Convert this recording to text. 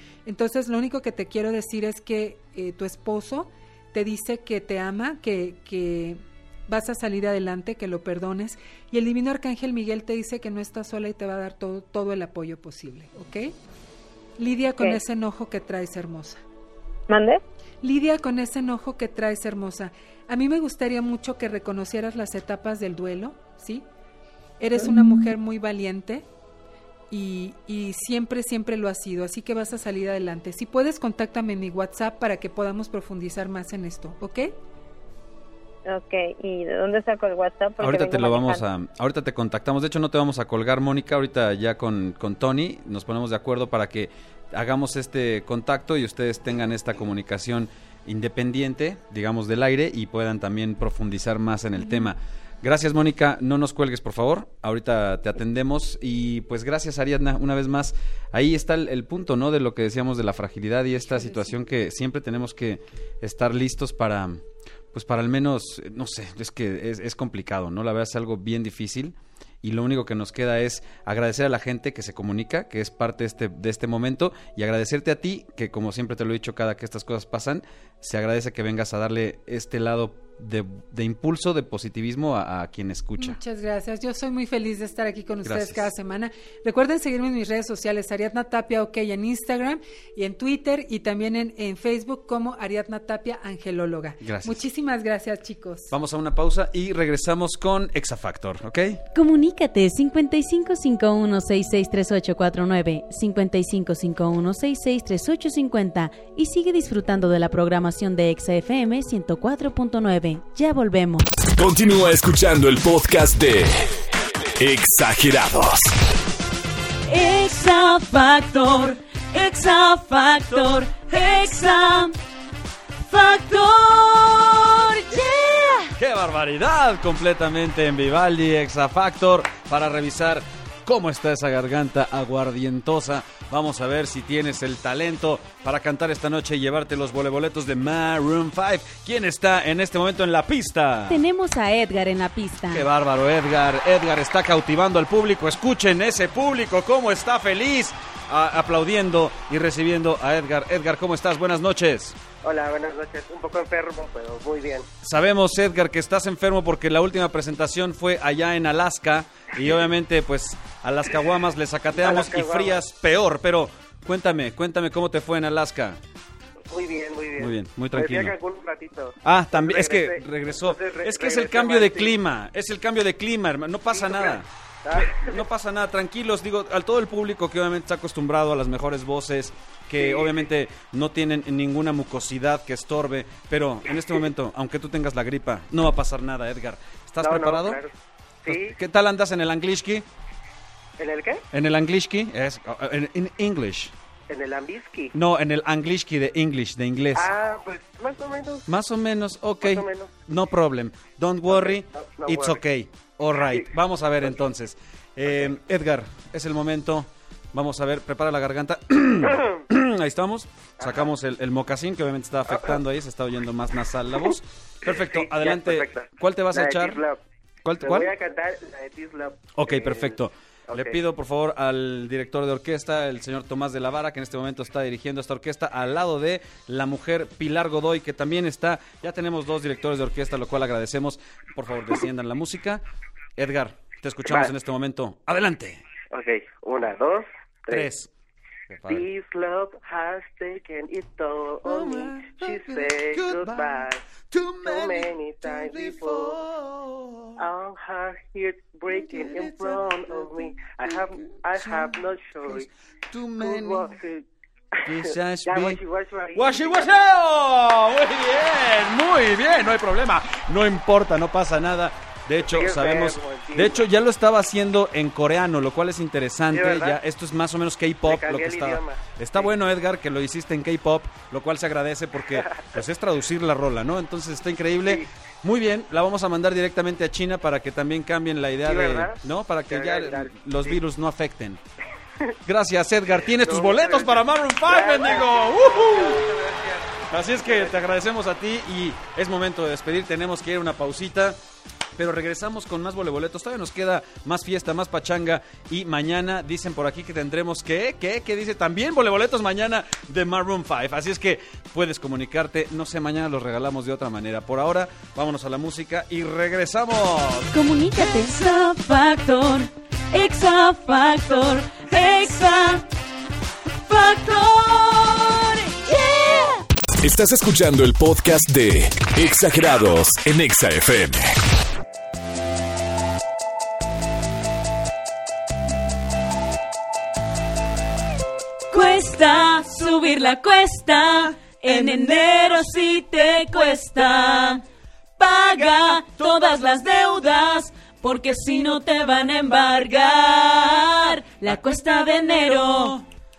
Entonces, lo único que te quiero decir es que eh, tu esposo te dice que te ama, que, que vas a salir adelante, que lo perdones, y el divino arcángel Miguel te dice que no estás sola y te va a dar todo, todo el apoyo posible, ¿ok? Lidia con ese enojo que traes, hermosa. ¿Mande? Lidia con ese enojo que traes, hermosa. A mí me gustaría mucho que reconocieras las etapas del duelo, ¿sí? Eres una mujer muy valiente y, y siempre, siempre lo has sido, así que vas a salir adelante. Si puedes, contáctame en mi WhatsApp para que podamos profundizar más en esto, ¿ok? Ok, ¿y de dónde saco el WhatsApp? Porque Ahorita te lo vamos a, ahorita te contactamos. De hecho, no te vamos a colgar, Mónica. Ahorita ya con, con Tony nos ponemos de acuerdo para que hagamos este contacto y ustedes tengan esta comunicación independiente, digamos, del aire y puedan también profundizar más en el tema. Gracias, Mónica. No nos cuelgues, por favor. Ahorita te atendemos. Y pues gracias, Ariadna, una vez más. Ahí está el, el punto, ¿no? De lo que decíamos de la fragilidad y esta situación que siempre tenemos que estar listos para, pues para al menos, eh, no sé, es que es, es complicado, ¿no? La verdad es algo bien difícil y lo único que nos queda es agradecer a la gente que se comunica, que es parte de este, de este momento, y agradecerte a ti, que como siempre te lo he dicho cada que estas cosas pasan, se agradece que vengas a darle este lado de, de impulso, de positivismo a, a quien escucha. Muchas gracias. Yo soy muy feliz de estar aquí con ustedes Gracias. cada semana. Recuerden seguirme en mis redes sociales, Ariadna Tapia OK en Instagram y en Twitter y también en, en Facebook como Ariadna Tapia Angelóloga. Gracias. Muchísimas gracias, chicos. Vamos a una pausa y regresamos con Exafactor, ¿ok? Comunícate 5551663849, 5551663850 y sigue disfrutando de la programación de ExaFM 104.9. Ya volvemos. Continúa escuchando el podcast de Exagerados. Exa Factor, Exa Factor, Exa Factor, yeah. ¡Qué barbaridad! Completamente en Vivaldi Exafactor para revisar cómo está esa garganta aguardientosa. Vamos a ver si tienes el talento para cantar esta noche y llevarte los voleboletos de Maroon 5. ¿Quién está en este momento en la pista? Tenemos a Edgar en la pista. ¡Qué bárbaro, Edgar! Edgar está cautivando al público. Escuchen ese público, cómo está feliz aplaudiendo y recibiendo a Edgar. Edgar, ¿cómo estás? Buenas noches. Hola, buenas noches. Un poco enfermo, pero muy bien. Sabemos, Edgar, que estás enfermo porque la última presentación fue allá en Alaska y obviamente pues a las caguamas le sacateamos y frías peor, pero cuéntame, cuéntame cómo te fue en Alaska. Muy bien, muy bien. Muy bien, muy fui tranquilo. un ratito. Ah, también, es que regresó. Re- Es que es el cambio de clima, es el cambio de clima, hermano, no pasa Sí, nada. No pasa nada, tranquilos, digo, a todo el público que obviamente está acostumbrado a las mejores voces, que Sí. obviamente no tienen ninguna mucosidad que estorbe, pero en este momento, aunque tú tengas la gripa, no va a pasar nada, Edgar. ¿Estás no, no, preparado? claro. Sí. ¿Qué tal andas en el Anglishki? ¿En el qué? En el Anglishki es en, en English. En el Ambisky. No, en el Anglishki de English, de inglés. Ah, pues más o menos. Más o menos, ok. Más o menos. No problem. Don't worry. no It's worry. okay. All right. Sí. Vamos a ver entonces. Eh, Edgar, es el momento. Vamos a ver, prepara la garganta. ahí estamos. Sacamos el, el mocasín que obviamente está afectando ahí. Se está oyendo más nasal la voz. Perfecto. Sí, Adelante. perfecto. ¿Cuál te vas La a echar? ¿Cuál? Me cuál? voy a cantar la de. Ok, Eh, perfecto. Le pido por favor al director de orquesta, el señor Tomás de la Vara, que en este momento está dirigiendo esta orquesta, al lado de la mujer Pilar Godoy, que también está. Ya tenemos dos directores de orquesta, lo cual agradecemos. Por favor, desciendan la música. Edgar, te escuchamos Va. en este momento. Adelante. Ok, una, dos, tres. Tres. This love has taken it all on me. She said goodbye Too many times before. All her heart breaking in front of me. I have, I have no choice. Too many. was it? Quizás Ya, vi- guachi, guachi, ahí. ¡Washi washeo! Muy bien, muy bien, no hay problema. No importa, no pasa nada. De hecho, sabemos. De hecho, ya lo estaba haciendo en coreano, lo cual es interesante. Ya, esto es más o menos K-pop lo que está. idioma. Está Sí. bueno, Edgar, que lo hiciste en K-pop, lo cual se agradece porque pues es traducir la rola, ¿no? Entonces está increíble. Sí. Muy bien, la vamos a mandar directamente a China para que también cambien la idea de. ¿no? Para que ya los virus no afecten. Gracias, Edgar. Tienes tus boletos gracias. para Maroon 5, Gracias. mendigo. Muchas gracias. Así es que te agradecemos a ti y es momento de despedir. Tenemos que ir a una pausita. Pero regresamos con más voleboletos. Todavía nos queda más fiesta, más pachanga. Y mañana dicen por aquí que tendremos que, ¿qué? ¿Qué dice? También voleboletos mañana de Maroon 5. Así es que puedes comunicarte. No sé, mañana los regalamos de otra manera. Por ahora, vámonos a la música y regresamos. Comunícate. Exa Factor. Exa Factor. Exa Factor. Yeah. Estás escuchando el podcast de Exagerados en Exa FM. La cuesta. En enero sí te cuesta. Paga todas las deudas. Porque si no te van a embargar. La cuesta de enero